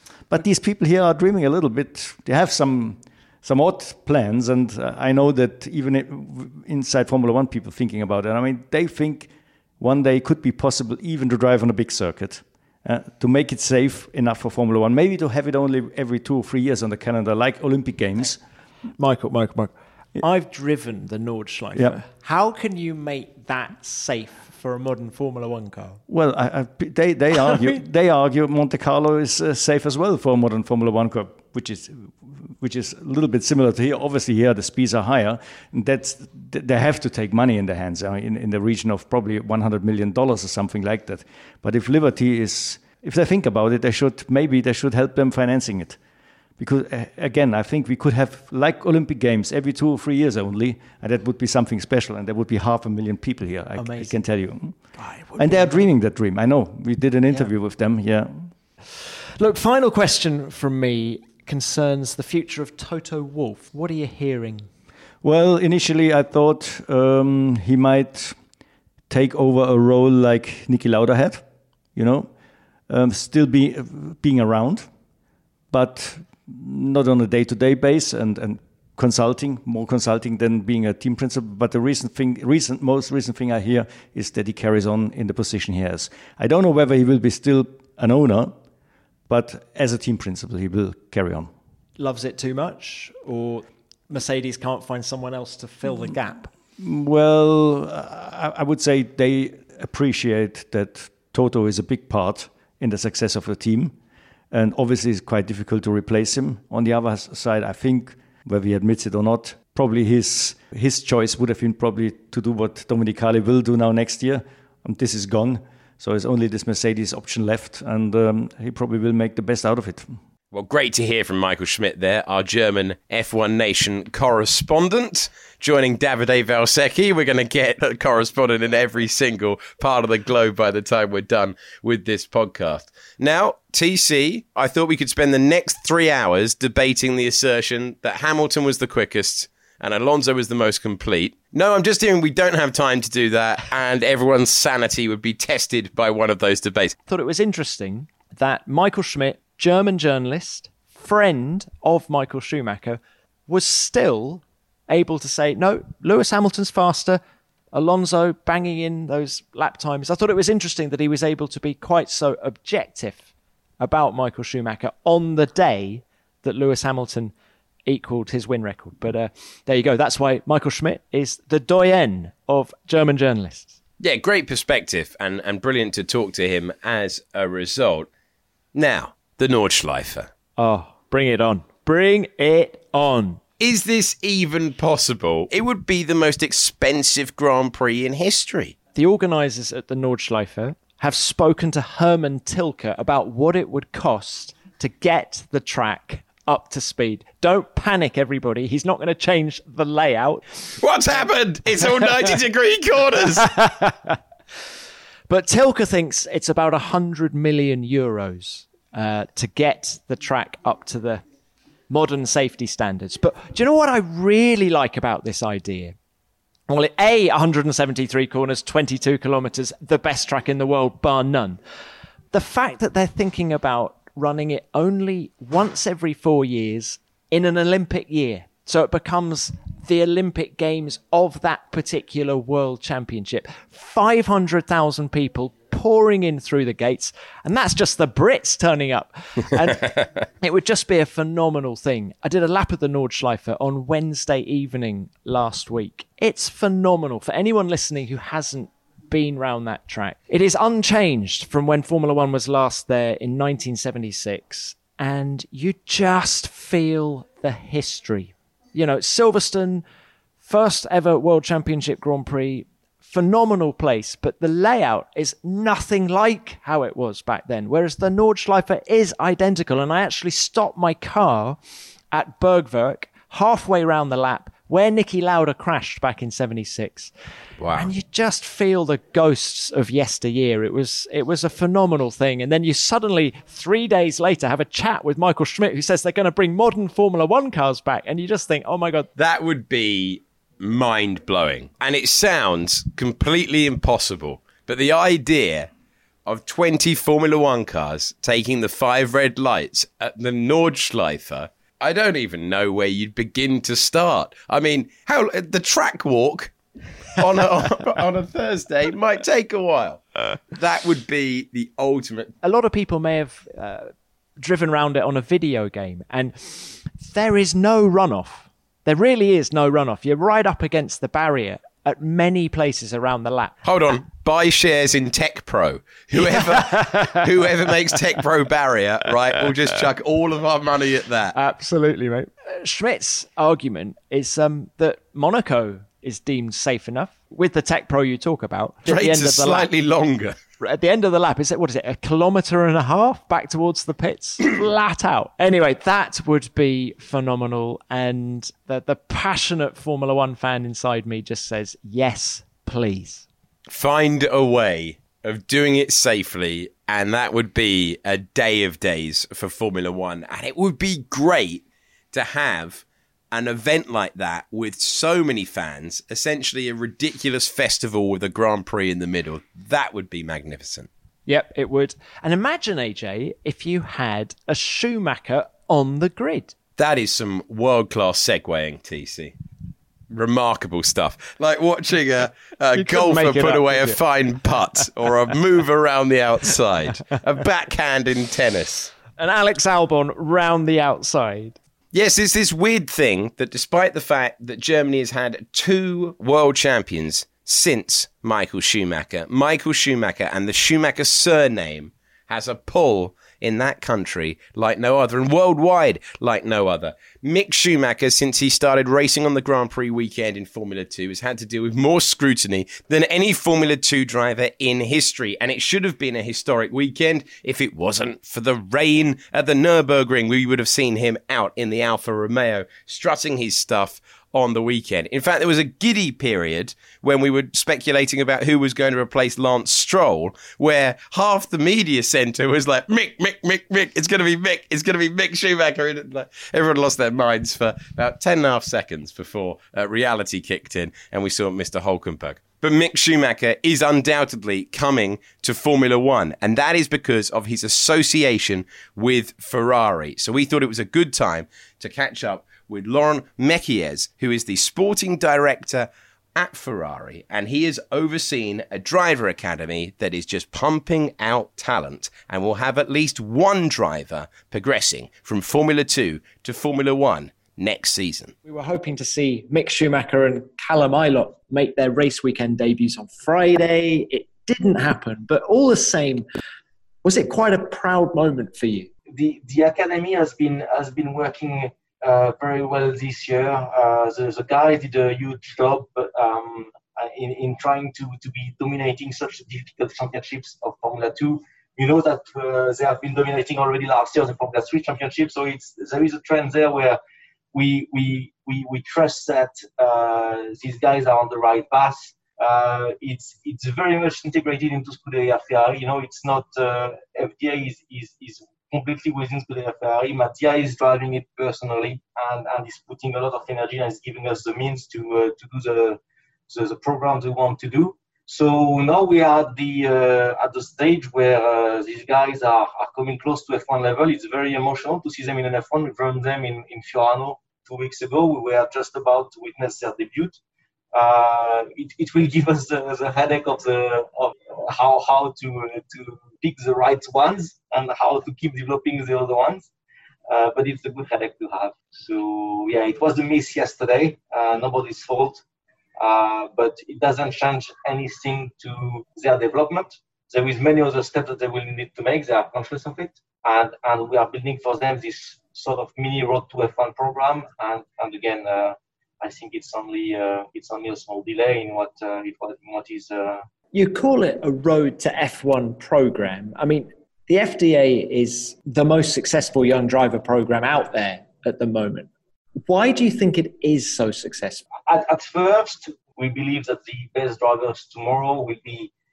But these people here are dreaming a little bit. They have some some odd plans, and uh, I know that even inside Formula One, people thinking about it. I mean, they think one day it could be possible even to drive on a big circuit. Uh, to make it safe enough for Formula One, maybe to have it only every two or three years on the calendar, like Olympic Games. Michael, Michael, Michael. I've driven the Nordschleife. Yeah. How can you make that safe for a modern Formula One car? Well, I, I, they they argue they argue Monte Carlo is uh, safe as well for a modern Formula One car, which is which is a little bit similar to here. Obviously, here the speeds are higher, and that's they have to take money in their hands uh, in in the region of probably 100 million dollars or something like that. But if Liberty is if they think about it, they should maybe they should help them financing it. Because uh, again i think we could have like olympic games every two or three years only and that would be something special and there would be half a million people here i, I can tell you. And they are dreaming that dream. I know. We did an interview yeah. with them yeah. Look final question from me concerns the future of toto wolff what are you hearing well initially i thought um, he might take over a role like Niki Lauda had you know um, still be being around but not on a day-to-day base and, and consulting, more consulting than being a team principal. But the recent thing, recent, most recent thing I hear is that he carries on in the position he has. I don't know whether he will be still an owner, but as a team principal, he will carry on. Loves it too much, or Mercedes can't find someone else to fill the gap? Well, I would say they appreciate that Toto is a big part in the success of the team and obviously it's quite difficult to replace him. On the other side, I think whether he admits it or not, probably his his choice would have been probably to do what Domenicali will do now next year. And this is gone, so it's only this Mercedes option left, and um, he probably will make the best out of it. Well, great to hear from Michael Schmidt there, our German F1 Nation correspondent. Joining Davide Valsecchi, we're going to get a correspondent in every single part of the globe by the time we're done with this podcast. Now, TC, I thought we could spend the next three hours debating the assertion that Hamilton was the quickest and Alonso was the most complete. No, I'm just hearing we don't have time to do that, and everyone's sanity would be tested by one of those debates. I Thought it was interesting that Michael Schmidt German journalist, friend of Michael Schumacher, was still able to say, no, Lewis Hamilton's faster. Alonso banging in those lap times. I thought it was interesting that he was able to be quite so objective about Michael Schumacher on the day that Lewis Hamilton equaled his win record. But uh, there you go. That's why Michael Schmidt is the doyen of German journalists. Yeah, great perspective and, and brilliant to talk to him as a result. Now, the Nordschleife. Oh, bring it on. Bring it on. Is this even possible? It would be the most expensive Grand Prix in history. The organisers at the Nordschleife have spoken to Hermann Tilke about what it would cost to get the track up to speed. Don't panic, everybody. He's not going to change the layout. What's happened? It's all 90 degree corners. but Tilke thinks it's about 100 million euros uh, to get the track up to the modern safety standards. But do you know what I really like about this idea? Well, A, 173 corners, 22 kilometers, the best track in the world, bar none. The fact that they're thinking about running it only once every four years in an Olympic year. So it becomes the Olympic Games of that particular World Championship. 500,000 people pouring in through the gates, and that's just the Brits turning up. And it would just be a phenomenal thing. I did a lap of the Nordschleife on Wednesday evening last week. It's phenomenal for anyone listening who hasn't been round that track. It is unchanged from when Formula One was last there in 1976, and you just feel the history. You know, Silverstone, first ever World Championship Grand Prix, phenomenal place, but the layout is nothing like how it was back then. Whereas the Nordschleife is identical. And I actually stopped my car at Bergwerk halfway round the lap, where Niki Lauda crashed back in 76. Wow. And you just feel the ghosts of yesteryear. It was it was a phenomenal thing. And then you suddenly, three days later, have a chat with Michael Schmidt who says they're going to bring modern Formula One cars back. And you just think, oh my God. That would be mind blowing. And it sounds completely impossible. But the idea of 20 Formula One cars taking the five red lights at the Nordschleife, I don't even know where you'd begin to start. I mean, how the track walk on a, on a Thursday might take a while. That would be the ultimate. A lot of people may have uh, driven around it on a video game, and there is no runoff. There really is no runoff. You're right up against the barrier at many places around the lap. Hold on, buy shares in TecPro. Whoever whoever makes TecPro barrier, right, we'll just chuck all of our money at that. Absolutely, mate. Uh, Schmidt's argument is um, that Monaco is deemed safe enough with the TecPro you talk about. At the end are of the slightly lap, longer. At the end of the lap, is it what is it? A kilometre and a half back towards the pits, flat out. Anyway, that would be phenomenal, and the the passionate Formula One fan inside me just says yes, please. Find a way of doing it safely, and that would be a day of days for Formula One. And it would be great to have an event like that with so many fans, essentially a ridiculous festival with a Grand Prix in the middle. That would be magnificent. Yep, it would. And imagine AJ if you had a Schumacher on the grid. That is some world class segueing, TC. Remarkable stuff. Like watching a, a golfer put up, away a fine putt or a move around the outside, a backhand in tennis. And Alex Albon round the outside. Yes, it's this weird thing that despite the fact that Germany has had two world champions since Michael Schumacher, Michael Schumacher and the Schumacher surname has a pull in that country like no other and worldwide like no other. Mick Schumacher, since he started racing on the Grand Prix weekend in Formula 2, has had to deal with more scrutiny than any Formula 2 driver in history. And it should have been a historic weekend if it wasn't for the rain at the Nürburgring. We would have seen him out in the Alfa Romeo strutting his stuff on the weekend. In fact, there was a giddy period when we were speculating about who was going to replace Lance Stroll, where half the media centre was like, Mick, Mick, Mick, Mick, it's going to be Mick, it's going to be Mick Schumacher. And like, everyone lost their minds for about 10 and a half seconds before uh, reality kicked in and we saw Mr. Hulkenberg. But Mick Schumacher is undoubtedly coming to Formula One, and that is because of his association with Ferrari. So we thought it was a good time to catch up with Laurent Mekies, who is the sporting director at Ferrari, and he has overseen a driver academy that is just pumping out talent and will have at least one driver progressing from Formula 2 to Formula 1 next season. We were hoping to see Mick Schumacher and Callum Ilott make their race weekend debuts on Friday. It didn't happen, but all the same, was it quite a proud moment for you? the the academy has been has been working very well this year. Uh, the, the guys did a huge job um, in, in trying to, to be dominating such difficult championships of Formula 2. You know that uh, they have been dominating already last year the Formula 3 championship, so it's there is a trend there where we we we, we trust that uh, these guys are on the right path. Uh, it's it's very much integrated into Scuderia Ferrari. You know, it's not uh, FDA is, is is completely within Scuderia Ferrari. Mattia is driving it personally and, and is putting a lot of energy and is giving us the means to uh, to do the, the the programs we want to do. So now we are at the uh, at the stage where uh, these guys are, are coming close to F1 level. It's very emotional to see them in an F1. We've run them in, in Fiorano two weeks ago. We were just about to witness their debut. Uh, it, it will give us the, the headache of the of how how to to pick the right ones and how to keep developing the other ones. Uh, but it's a good headache to have. So yeah, it was a miss yesterday. Uh, nobody's fault. Uh, but it doesn't change anything to their development. There is many other steps that they will need to make. They are conscious of it, and and we are building for them this sort of mini road to F1 program. And and again, uh, I think it's only uh, it's only a small delay in what uh, it was what is. Uh, You call it a road to F1 program. I mean, the FDA is the most successful young driver program out there at the moment. Why do you think it is so successful? At, at first, we believe that the best drivers tomorrow will be